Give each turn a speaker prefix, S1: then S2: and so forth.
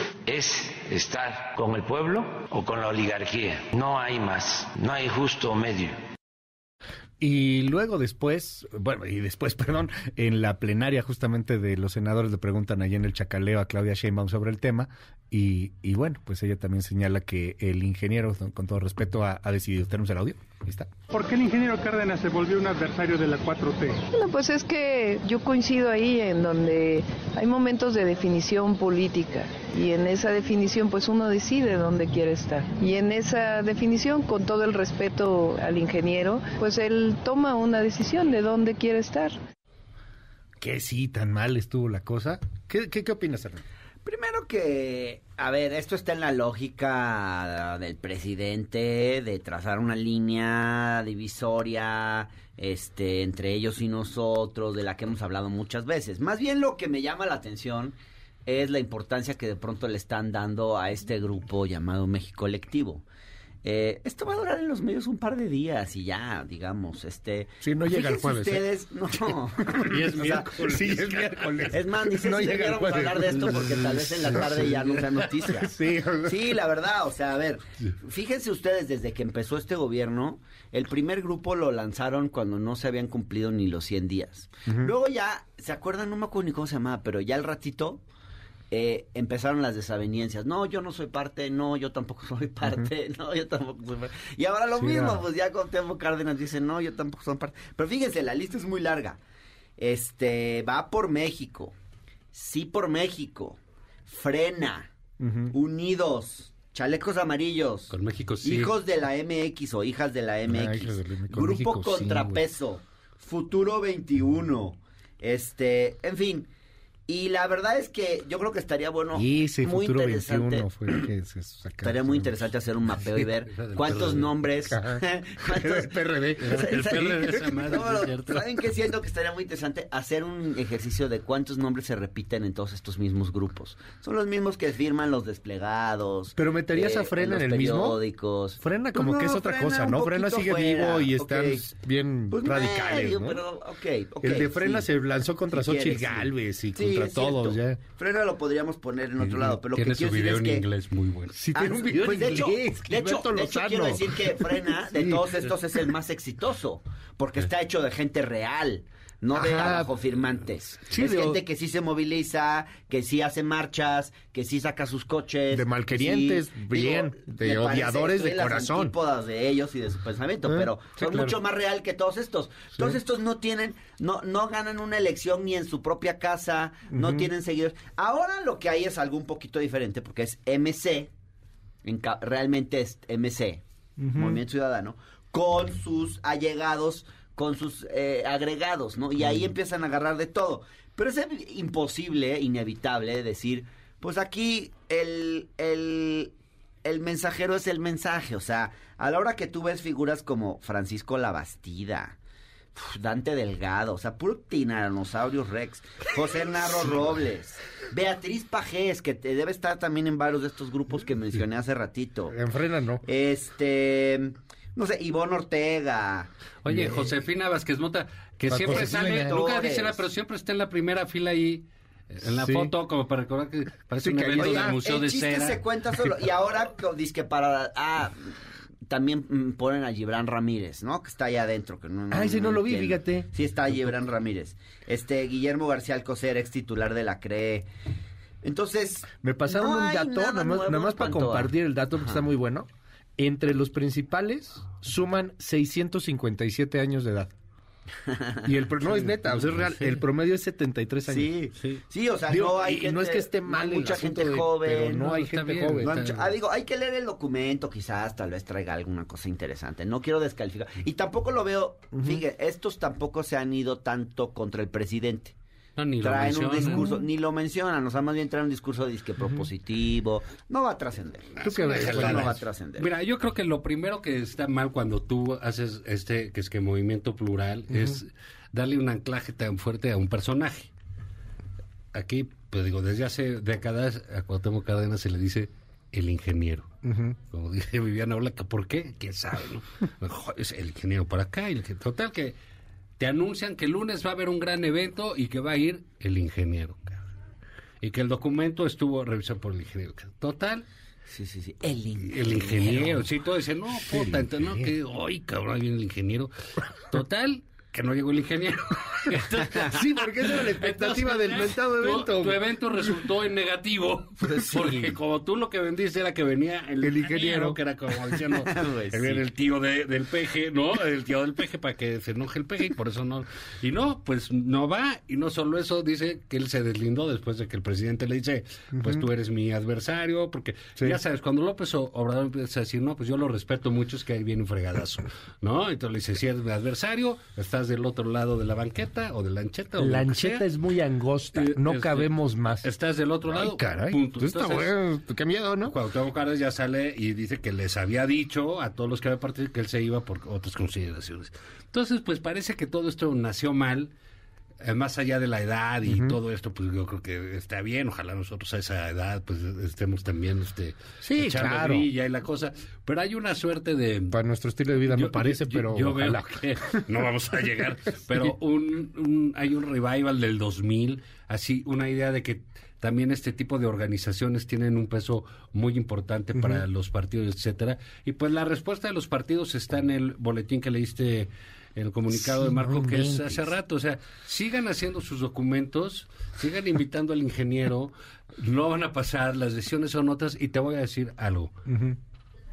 S1: Es estar con el pueblo o con la oligarquía, no hay más, no hay justo medio.
S2: Y luego después, bueno, y después, perdón, en la plenaria justamente de los senadores le preguntan allí en el chacaleo a Claudia Sheinbaum sobre el tema y, y bueno, pues ella también señala que el ingeniero, con todo respeto, ha, decidido. Tenemos el audio, ahí está.
S3: ¿Por qué el ingeniero Cárdenas se volvió un adversario de la 4T?
S4: Bueno, pues es que yo coincido ahí en donde hay momentos de definición política y en esa definición pues uno decide dónde quiere estar. Y en esa definición, con todo el respeto al ingeniero, pues él toma una decisión de dónde quiere estar.
S2: Que sí, tan mal estuvo la cosa. ¿Qué, qué, qué opinas, Hernán?
S5: Primero que, a ver, esto está en la lógica del presidente de trazar una línea divisoria este entre ellos y nosotros, de la que hemos hablado muchas veces. Más bien lo que me llama la atención es la importancia que de pronto le están dando a este grupo llamado México Colectivo. Eh, esto va a durar en los medios un par de días y ya, digamos, este...
S2: Sí, no llega el jueves, ¿eh?
S5: Ustedes, no.
S6: Y es miércoles.
S2: Sí, es miércoles.
S5: es más, ni sé
S2: No
S5: si
S2: llega el
S5: debiéramos
S2: jueves.
S5: hablar de esto porque tal vez en la tarde ya no sea noticia.
S2: Sí.
S5: Sí, la verdad, o sea, a ver, fíjense ustedes, desde que empezó este gobierno, el primer grupo lo lanzaron cuando no se habían cumplido ni los 100 días. Luego ya, ¿se acuerdan? No me acuerdo ni cómo se llamaba, pero ya al ratito eh, empezaron las desavenencias. No, yo no soy parte, no, yo tampoco soy parte, no, yo tampoco soy parte. Y ahora lo
S2: Sí,
S5: mismo, pues ya con Temo Cárdenas dice, no, yo tampoco soy parte. Pero fíjense, la lista es muy larga. Este, va por México, sí por México, frena, unidos, chalecos amarillos,
S6: Con México sí.
S5: hijos de la MX o hijas de la MX,
S2: hijos de la- con
S5: grupo
S2: México sí,
S5: contrapeso, futuro 21, este, en fin. Y la verdad es que yo creo que estaría bueno,
S2: Y ese
S5: muy
S2: futuro
S5: interesante.
S2: 21 fue que se sacaron.
S5: Estaría muy interesante hacer un mapeo y ver cuántos nombres, cuántos,
S2: El PRD.
S6: El PRD madre,
S5: No,
S6: sí es.
S5: ¿Saben qué siento que estaría muy interesante? Hacer un ejercicio de cuántos nombres se repiten en todos estos mismos grupos. Son los mismos que firman los desplegados.
S2: ¿Pero meterías a Frena en el mismo?
S5: periódicos.
S2: Frena como
S5: Pues
S2: que es otra
S5: Frena
S2: cosa, ¿no? Frena sigue
S5: fuera,
S2: vivo y están bien
S5: Pues
S2: radicales,
S5: medio,
S2: ¿no?
S5: pero, ok, ok,
S2: el de Frena
S5: sí.
S2: se lanzó contra
S5: Si
S2: Xochitl
S5: sí.
S2: Galvez y
S5: Sí,
S2: contra todos, ya.
S5: Frena lo podríamos poner en otro lado, pero lo
S6: Tiene
S5: que
S6: su
S5: quiero decir
S6: video en inglés muy bueno.
S2: Sí,
S5: Ah,
S2: tiene un video
S5: pues
S2: en
S5: de hecho,
S2: inglés.
S5: de hecho, quiero decir que Frena, de
S2: Sí.
S5: todos estos, es el más exitoso, porque está hecho de gente real, no de
S2: Ajá.
S5: abajo firmantes.
S2: Sí,
S5: es
S2: de-
S5: gente que sí se moviliza, que sí hace marchas, que sí saca sus coches.
S2: De malquerientes,
S5: que sí-
S2: bien, de odiadores de
S5: las
S2: corazón.
S5: antípodas de ellos y de su pensamiento,
S2: Eh,
S5: pero
S2: sí,
S5: son
S2: claro.
S5: mucho más real que todos estos. Todos estos no tienen, no, no ganan una elección ni en su propia casa, no tienen seguidores. Ahora lo que hay es algo un poquito diferente, porque es MC, en realmente es MC, Movimiento Ciudadano, con sus allegados, con sus eh, agregados, ¿no? Y ahí empiezan a agarrar de todo. Pero es imposible, inevitable decir, pues aquí el, el, el mensajero es el mensaje. O sea, a la hora que tú ves figuras como Francisco Labastida, Dante Delgado, o sea, puro Tiranosaurio Rex, José Narro Robles, Beatriz Pajés, que te- debe estar también en varios de estos grupos que mencioné hace ratito.
S2: En frena no.
S5: Este, no sé, Ivonne Ortega.
S6: Oye,
S5: Eh,
S6: Josefina Vázquez Mota, que
S2: Para
S6: siempre
S2: Josefina.
S6: sale, nunca dice nada, pero siempre está en la primera fila ahí, en la
S2: Sí.
S6: foto, como para recordar que parece
S2: Sí,
S6: un evento del Museo
S5: el
S6: de
S5: chiste
S6: Cera.
S5: se cuenta solo. Y ahora dice que para... Ah, también mm, ponen a Gibran Ramírez, ¿no? Que está allá adentro. Que no,
S2: Ah, ese no lo vi,
S5: entiendo.
S2: fíjate.
S5: Sí está Gibran Ramírez. Este, Guillermo García Alcocer, ex titular de la CRE. Entonces...
S2: Me pasaron
S5: no
S2: un dato,
S5: nada
S2: nada más, nada para compartir el dato, porque
S5: Ajá.
S2: está muy bueno. Entre los principales suman 657 años de edad. Y el no es neta, o sea, es real. El promedio es 73 años.
S5: Sí,
S6: Sí.
S5: sí, o sea,
S2: Digo,
S5: no hay
S2: y
S5: gente,
S2: no es que esté
S5: no
S2: mal
S5: hay mucha gente
S2: de-
S5: joven.
S2: pero no hay gente
S6: bien,
S2: joven.
S5: No hay ah, digo, hay que leer el documento, quizás tal vez traiga alguna cosa interesante. No quiero descalificar. Y tampoco lo veo, fíjate, estos tampoco se han ido tanto contra el presidente.
S6: No, ni lo
S5: traen un discurso, ni lo mencionan, o sea, más bien traen un discurso disque propositivo. No va a trascender.
S2: ¿Tú qué ves,
S5: Eso
S2: Juan?
S5: no va a trascender.
S6: Mira, yo creo que lo primero que está mal cuando tú haces este, que es que movimiento plural, es darle un anclaje tan fuerte a un personaje. Aquí, pues digo, desde hace décadas a Cuauhtémoc Cárdenas se le dice el ingeniero. Como dice Viviana Ola, ¿por qué? ¿Quién sabe, no? Es el ingeniero por acá. y el que- total que te anuncian que el lunes va a haber un gran evento y que va a ir el ingeniero. cabrón. Y que el documento estuvo revisado por el ingeniero. Total,
S5: Sí, sí, sí. El ingeniero.
S6: el ingeniero, sí, todo dice, no, puta, entonces, no, que, hoy cabrón, viene el ingeniero. Total, que no llegó el ingeniero. Entonces,
S2: Sí, porque esa era la expectativa del mentado evento.
S6: Tu, evento resultó en negativo. Porque como tú lo que vendiste era que venía el,
S2: El
S6: ingeniero, que era como diciendo,
S5: Pues sí.
S6: el tío de- del peje, ¿no? El tío del peje para que se enoje el peje y por eso no. Y no, pues no va. Y no solo eso, dice que él se deslindó después de que el presidente le dice, pues tú eres mi adversario, porque
S2: Sí.
S6: ya sabes, cuando López Obrador empieza a decir, no, pues yo lo respeto mucho, es que ahí viene un fregadazo, ¿no? Entonces le dice, si eres mi adversario, estás del otro lado de la banqueta o de la ancheta. o
S2: La ancheta es muy angosta,
S6: Eh,
S2: no
S6: este,
S2: cabemos más.
S6: Estás del otro lado.
S2: Ay, caray.
S6: Punto.
S2: Está bueno, qué miedo, ¿no?
S6: Cuauhtémoc Cárdenas ya sale y dice que les había dicho a todos los que habían partido que él se iba por otras consideraciones. Entonces, pues parece que todo esto nació mal, más allá de la edad y todo esto, pues yo creo que está bien. Ojalá nosotros a esa edad, pues estemos también este,
S2: Sí, claro.
S6: y la cosa. Pero hay una suerte de...
S2: Para nuestro estilo de vida me parece,
S6: yo-
S2: pero
S6: yo veo
S2: ojalá.
S6: que no vamos a llegar, pero un, un- hay un revival del 2000, así una idea de que también este tipo de organizaciones tienen un peso muy importante para los partidos, etcétera. Y pues la respuesta de los partidos está en el boletín que leíste el comunicado
S2: Sí,
S6: de Marco,
S2: no
S6: que es hace rato. O sea, sigan haciendo sus documentos, sigan invitando al ingeniero, no van a pasar, las decisiones son otras, y te voy a decir algo.